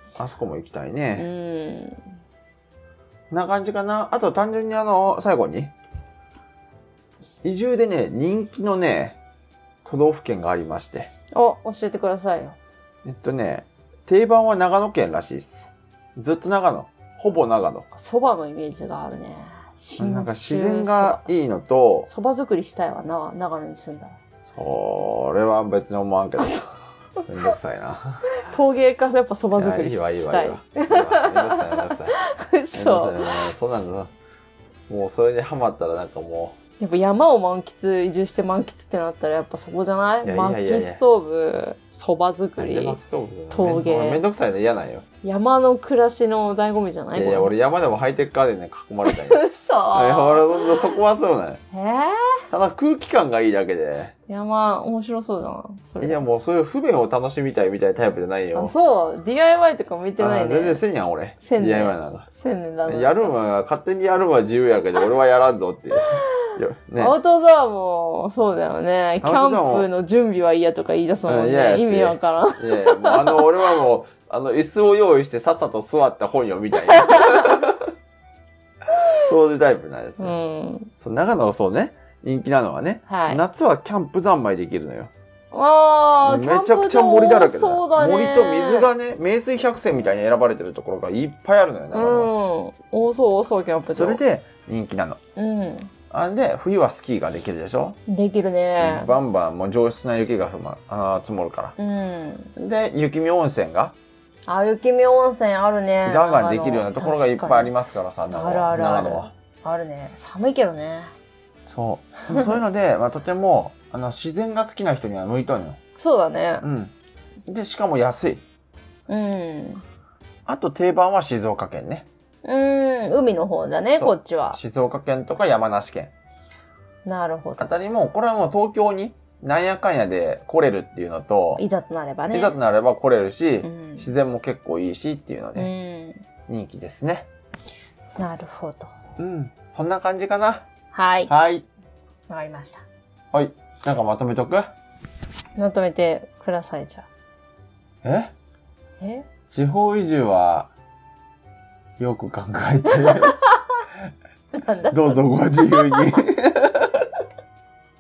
あそこも行きたいうね、ん。な感じかなあと単純にあの最後に移住でね人気のね都道府県がありましてお、教えてくださいよ。えっとね定番は長野県らしいですずっと長野ほぼ長野そばのイメージがあるね。信州なんか自然がいいのとそば作りしたいわな、長野に住んだら。それは別に思わんけどあそうめんどくさ いな。陶芸家さんやっぱそば作りいしやいいしわたいいいわ。。いいわめんどくさいめんどくさい。 めんそう。どくさいねそうなんだ。もうそれにハマったらなんかもやっぱ山を満喫、移住して満喫ってなったらやっぱそこじゃないいやい満やいやいや喫ストーブ、そばう。作なんでり巻。きそうみたいな陶芸めんどめんどくさいの嫌なんよ。山の暮らしの醍醐味じゃないいやいやこれ俺山でもハイテクガーデンに囲まれたんよ。嘘いや俺そんなそこはそうなんよえー、ただ空気感がいいだけで。山面白そうじゃんそれいやもうそういう不便を楽しみたいみたいなタイプじゃないあよ。そう DIY とか向いてなあい全ね然せんやん俺。せんね DIY なんか。千年だなやるんは勝手にやるんは自由やけど俺はやらんぞっていう。 いやねアウトドアもそうだよねキアウトドアもャンプの準備は嫌とか言い出すもんうんいやねいや意味わからんいやいや、もうあの、俺はもう、あの、椅子を用意してさっさと座って本読みたい な。そういうタイプなんですうよ。んそう長野はそうね、人気なのはね、はい夏はキャンプ三昧できるのよ。あーめちゃくちゃ森だらキけャンプ場よそうだね森と水がね、名水百選みたいに選ばれてるところがいっぱいあるのよ、う長野はん多そう多そうキャンプ場それで人気なの。うあんで、冬はスキーができるでしょ、んできるねバンバンもう上質な雪がふまあー積もるかうんら。で、雪見温泉があ雪見温泉あるねガンガンできるようなところがいっぱいありまますからさ、長あ野るあはるあ長る野は。あるね寒いけどねそう。でもそういうので、まあ、とても、あの、自然が好きな人には向いとんよ。そうだねうん。で、しかも安い。うんあと定番は静岡県ね。うーん、海の方だね、そうこっちは。静岡県とか山梨県。なるほあど。たりも、これはもう東京になんやかんやで来れるっていうのと、いざとなればね。いざとなれば来れるし、うん自然も結構いいしっていうのうで、ん。人気ですね。なるほど。うん。そんな感じかな。はい。わはい。かりました。はい。なんかまとめとくまとめてください、じゃあ。ええ地方移住は、よく考えて、 なんだどうぞご自由 に。